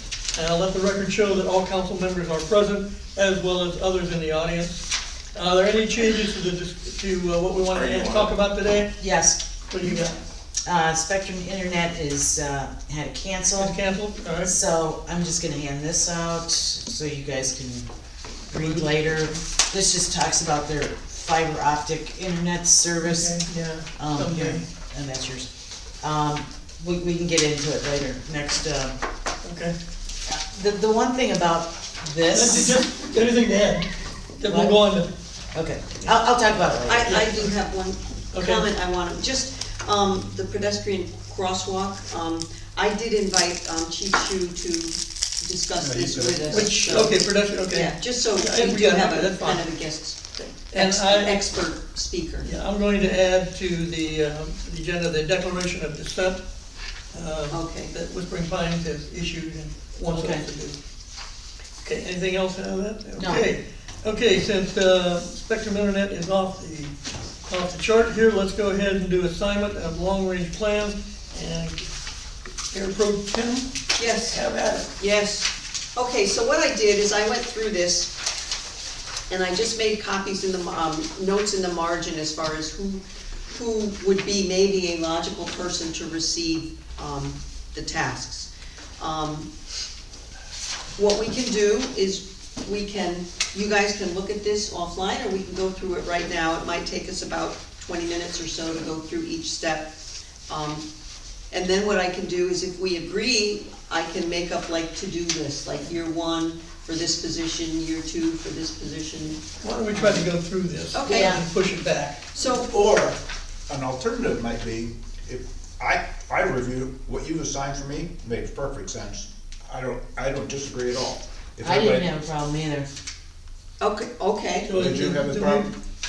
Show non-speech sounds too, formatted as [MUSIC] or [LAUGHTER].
And I'll let the record show that all council members are present, as well as others in the audience. Are there any changes to the, dis- to uh, what we want to talk about today? Yes, What do you got? uh, Spectrum Internet is, uh, had to cancel, It's canceled, all right? so I'm just gonna hand this out, so you guys can read later. This just talks about their fiber optic internet Okay, service, Yeah, um, someday, here, and that's yours. Um, we, we can get into it later, next, uh, okay. the, the one thing about That's it, this, just anything to add? Then we'll What? go on to, okay, I'll, I'll talk about it later. I, I do have one Okay. comment I want to, just, um, the pedestrian crosswalk, um, I did invite, um, Chief Shu to discuss Yeah, he's this with us. which, so- okay, production, okay. Yeah, just so Yeah, we we do got have it, a that's fine. kind of a guest, And ex- I- expert speaker. Yeah, I'm going to add to the, uh, the agenda, the declaration of dissent. uh, Okay. That Whispering Pines has issued and wants Okay. us to do. Okay, anything else out of that? No. Okay, okay, since, uh, Spectrum Internet is off the, off the chart here, let's go ahead and do assignment of long-range plans and Air Pro Tim, Yes. have at it. Yes. Okay, so what I did is I went through this, and I just made copies in the, um, notes in the margin as far as who, who would be maybe a logical person to receive, um, the tasks. Um, What we can do is, we can, you guys can look at this offline, or we can go through it right now. It might take us about twenty minutes or so to go through each step. Um, and then what I can do is if we agree, I can make up like to-do lists, like year one for this position, year two for this position. Why don't we try to go through this? Okay. And push it back. So, Or an alternative might be, if I, I review what you assigned for me, makes perfect sense. I don't, I don't disagree at all. If I didn't everybody- have a problem either. okay, okay, [LAUGHS] So Did you have a do we- problem?